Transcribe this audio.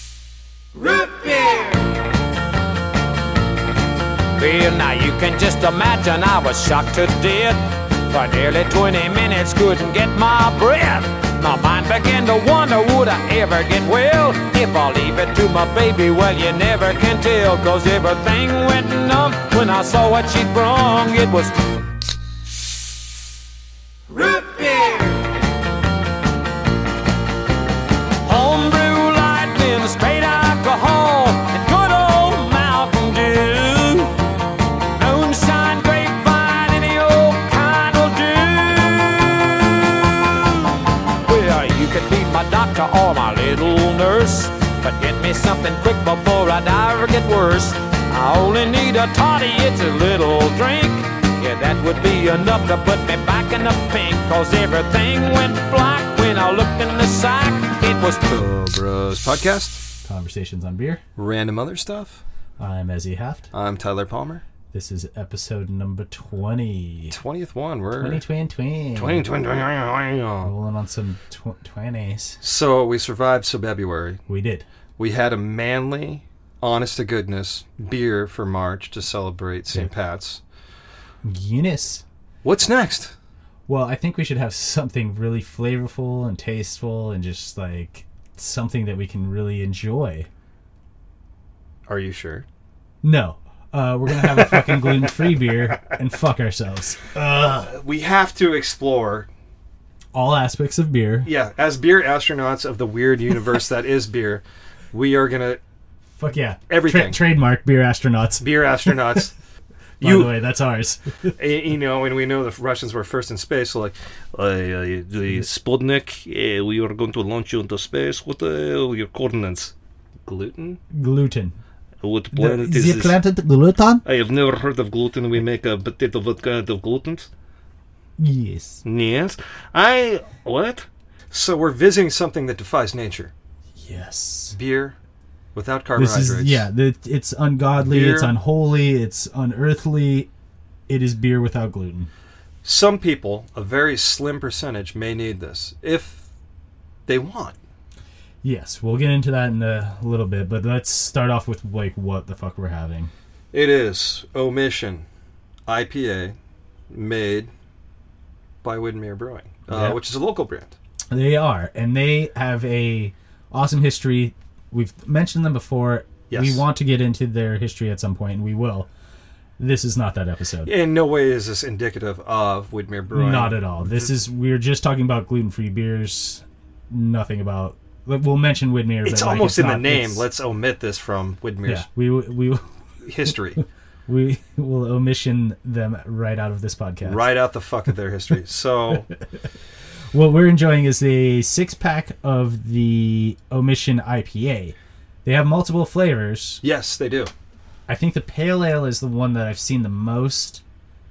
root beer. Beer, now you can just imagine I was shocked to death. For nearly 20 minutes, couldn't get my breath. My mind began to wonder, would I ever get well? If I leave it to my baby, well, you never can tell. Cause everything went numb when I saw what she'd brung. It was root beer. Homebrew lightning, straight alcohol, and good old Mountain Dew. Moonshine, grapevine, any old kind will do. Well, you could be my doctor or my little nurse, but get me something quick before I die or get worse. I only need a toddy, it's a little drink. Yeah, that would be enough to put me back in the pink, cause everything went black when I looked in the sack. It was Bros Podcast, Conversations on Beer. random other stuff. I'm Ezzy Haft. I'm Tyler Palmer. This is episode number 20. 20th one. We're 20, 20, 20, 20, 20. 20, 20. Rolling on some tw- 20s. So we survived February. We did. We had a manly, honest to goodness beer for March to celebrate St. Pat's. Eunice. What's next? Well, I think we should have something really flavorful and tasteful and just like something that we can really enjoy. Are you sure? No. Uh, we're going to have a fucking gluten free beer and fuck ourselves. We have to explore, All aspects of beer. yeah, as beer astronauts of the weird universe that is beer, we are going to, Fuck yeah. Everything. trademark beer astronauts. beer astronauts. By you- the way, that's ours. Y- you know, and we know the Russians were first in space, so like, uh, uh, the Sputnik, uh, we are going to launch you into space. What are your coordinates? Gluten? gluten. What planet is this? gluten? I have never heard of gluten. We make a potato. What kind of gluten? Yes. Yes. I. What? So we're visiting something that defies nature. Yes. Beer without This carbohydrates. is yeah. The, it's ungodly. It's Beer. unholy. It's unearthly. It is beer without gluten. Some people, a very slim percentage, may need this if they want. Yes, we'll get into that in a little bit, but let's start off with like what the fuck we're having. It is Omission IPA made by Widmere Brewing, uh, Yeah. which is a local brand. They are, and they have a awesome history. We've mentioned them before. Yes. We want to get into their history at some point, and we will. This is not that episode. In no way is this indicative of Widmere Brewing. Not at all. This is we're just talking about gluten-free beers. Nothing about. We'll mention Widmere. It's but like, almost it's in not- the name. it's- Let's omit this from Yeah, Widmere's we we history. we will omission them right out of this podcast. right out the fuck of their history. So What we're enjoying is a six pack of the omission IPA. They have multiple flavors. yes, they do. I think the pale ale is the one that I've seen the most.